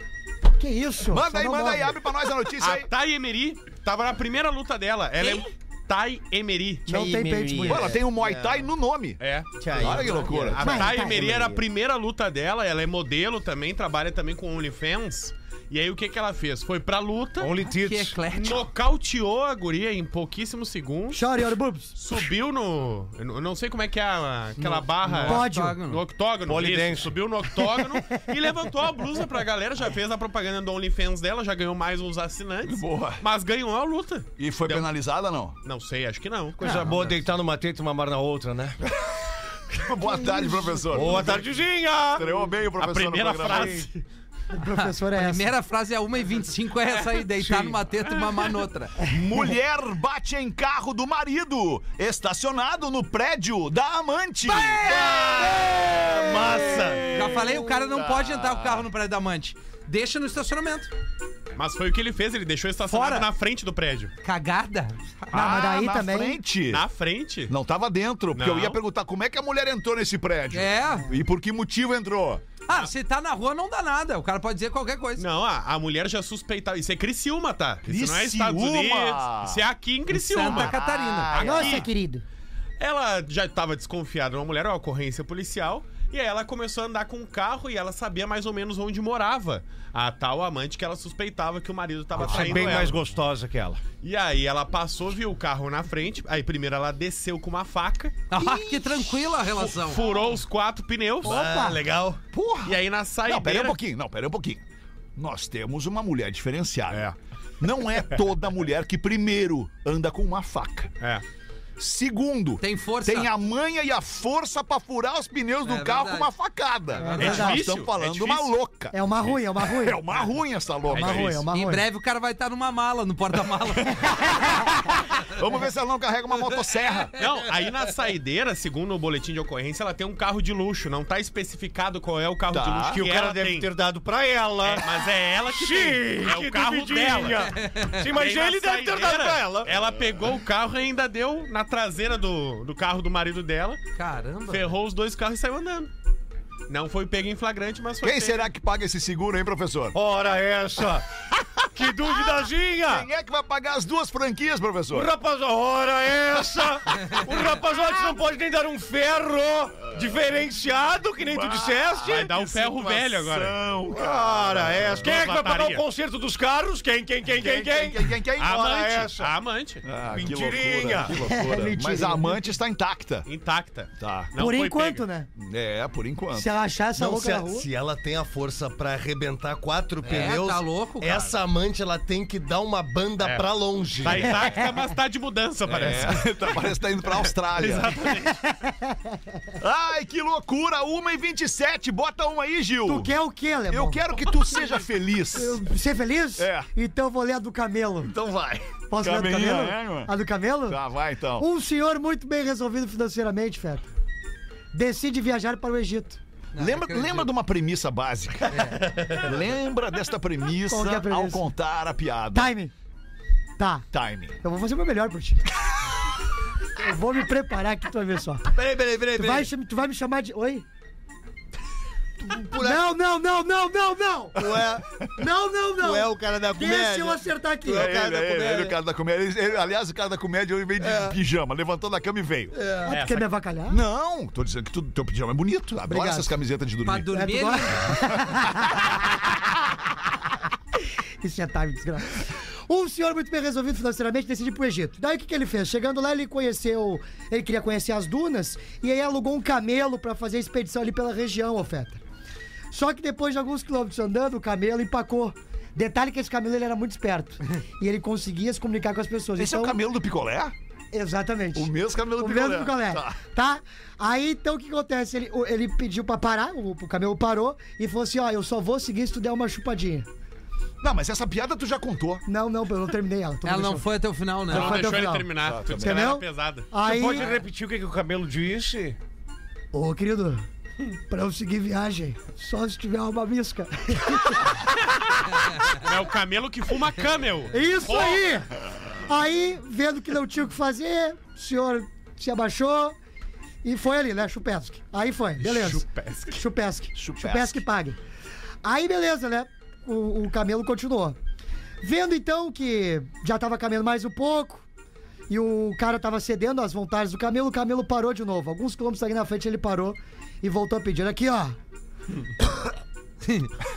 Que isso? Manda Só aí, não manda move. aí, abre pra nós a notícia aí. A Thay Emery tava na primeira luta dela. Ela Quem? é Thay Emery. Não tem peito, Pô, mulher. ela tem um Muay Thai no nome. Ah, É. Olha que né? loucura. A Ah, Vai, Thay Thay Emery era a primeira luta dela, ela é modelo também, trabalha também com OnlyFans. E aí o que que ela fez? Foi pra luta, Only Que é tits. eclético. nocauteou a guria em pouquíssimos segundos, Shout your boobs. subiu no... Eu não- eu não sei como é que é a- aquela barra... Pódio. No octógono, Polidense. isso, subiu no octógono e levantou a blusa pra galera, já fez a propaganda do OnlyFans dela, já ganhou mais uns assinantes, Boa. mas ganhou a luta. E foi Deu- penalizada, não? Não sei, acho que não. Coisa boa deitar numa teta e mamar na outra, né? Boa tarde, professor. Boa tardezinha! Estreou bem o professor A no primeira programa. frase. O professor é essa. Primeira frase é 1h25, é essa aí, deitar numa teta e mamar noutra. Mulher bate em carro do marido, estacionado no prédio da amante. É. Ah, Massa! Já falei, o cara Tá. não pode entrar com o carro no prédio da amante. Deixa no estacionamento. Mas foi o que ele fez, ele deixou estacionado Fora. na frente do prédio. Cagada. Não, mas daí ah, na também- frente. Na frente? Não tava dentro, porque Não. eu ia perguntar como é que a mulher entrou nesse prédio. É. E por que motivo entrou? Ah, se tá na rua não dá nada. O cara pode dizer qualquer coisa. Não, a, a mulher já suspeitava. Isso é Criciúma, tá? Isso não é Estados Criciúma! Unidos. Isso é aqui em Criciúma. Santa Catarina. Ah, é Aqui, Nossa, querido. ela já estava desconfiada. Uma mulher, uma ocorrência policial. E aí ela começou a andar com o carro e ela sabia mais ou menos onde morava. A tal amante que ela suspeitava que o marido estava É traindo bem ela. mais gostosa que ela. E aí ela passou, viu o carro na frente. Aí primeiro ela desceu com uma faca, Ah, que tranquila a relação. furou os quatro pneus. Ah, legal. Porra! E aí na Não, pera saideira... um pouquinho, não, pera um pouquinho. Nós temos uma mulher diferenciada. Não é toda mulher que primeiro anda com uma faca. É. Segundo, Tem força. tem a manha e a força pra furar os pneus do É carro verdade. com uma facada. É Nós difícil, Estamos é falando de uma difícil. louca. É uma ruim, é uma ruim. É uma ruim essa louca. uma ruim, é difícil. uma ruim. Em breve o cara vai estar numa mala, no porta-mala. Vamos ver se ela não carrega uma motosserra. Não, aí na saideira, segundo o boletim de ocorrência, ela tem um carro de luxo. Não tá especificado qual é o carro Tá. de luxo Que o cara ela deve tem. ter dado pra ela. É, mas é ela que tem. É o carro dela. Sim, mas E aí, ele na deve ter dado saideira, pra ela. Ela pegou o carro e ainda deu na traseira do, do carro do marido dela, Caramba. ferrou os dois carros e saiu andando. Não foi pego em flagrante, mas foi. Quem pego. será que paga esse seguro, hein, professor? Ora é essa! que duvidazinha! Quem é que vai pagar as duas franquias, O professor? rapaz, ora essa! O rapazote não pode nem dar um ferro diferenciado, que nem tu disseste. Vai dar o ferro velho agora. Ora essa! Quem é que vai pagar o Lataria. conserto dos carros? Quem, quem, quem, quem, quem? quem, quem? A Ora amante. essa. A amante. Ah, que Mentirinha. loucura, que loucura. Mas a amante está intacta. Intacta. Tá. Não Por foi enquanto, pega. né? É, por enquanto. Se ela achar essa Não, louca Então, se, Tá na a- rua. se ela tem a força pra arrebentar quatro pneus, tá louco, cara. essa amante ela tem que dar uma banda É. pra longe. Tá intacta, mas tá de mudança, parece. É, tá- parece que tá indo pra Austrália. Ai, que loucura! 1h27, bota uma aí, Gil. Tu quer o quê, Lemão? Eu quero que tu seja feliz. Ser feliz? É. Então vou ler a do Camelo. Então vai. Posso ler a do Camelinha, Camelo? né, irmão? a do Camelo? Tá, vai então. Um senhor muito bem resolvido financeiramente, Feto. Decide viajar para o Egito. Lembra, lembra de uma premissa básica. É. Lembra desta premissa, Qual que é a ao premissa? contar a piada. Time. Tá. Time. Eu vou fazer o meu melhor por ti. Eu vou me preparar aqui, tu vai ver só. Peraí, peraí, peraí, Tu peraí. vai, cham- tu vai me chamar de. Oi? Não, não, não, não, não, não! é- Tu, é, Não, não, não! tu é o cara da Deixa eu comédia. acertar aqui. Ah, É Ele, cara da ele, comédia. ele, o cara da comédia. Ele- ele- aliás, o cara da comédia ele veio de pijama, levantou da cama e veio. Ah, tu quer me avacalhar? Não, tô dizendo que tu, teu pijama é bonito. Adoro Obrigado. essas camisetas de Pra dormir. É, dormir, tu gosta? Isso tinha time, desgraça. Um senhor muito bem resolvido financeiramente decide ir pro Egito. Daí o que, que ele fez? Chegando lá, ele conheceu. Ele queria conhecer as dunas e aí alugou um camelo pra fazer a expedição ali pela região, oferta. Só que depois de alguns quilômetros andando, o camelo empacou. Detalhe que esse camelo ele era muito esperto. e ele conseguia se comunicar com as pessoas. Esse é Então, o camelo do picolé? Exatamente. O mesmo camelo O picolé. é. mesmo picolé. Tá. Tá. Aí então o que acontece? Ele, o- ele pediu pra parar, o, o camelo parou e falou assim: ó, eu só vou seguir se tu der uma chupadinha. Não, mas essa piada tu já contou. Não, não, eu não terminei ela. tu Ela não deixou. foi até o final, né? Não, Tá, foi até deixou o ele final. terminar. Tu disse que ela Entendeu? era pesada. Aí, Pode repetir o que, que o cabelo disse? ô querido, pra eu seguir viagem, só se tiver uma babisca. É o camelo que fuma camel. Isso aí! Aí, vendo que não tinha o que fazer, o senhor se abaixou e foi ali, né? Chupesque. Aí foi, beleza. Chupesque. Chupesque. Chupesque. Chupesque pague. Aí, beleza, né? O, o camelo continuou. Vendo então que já tava caminhando mais um pouco e o cara tava cedendo às vontades do camelo, o camelo parou de novo. Alguns quilômetros aqui na frente ele parou e voltou a pedir. Aqui, ó.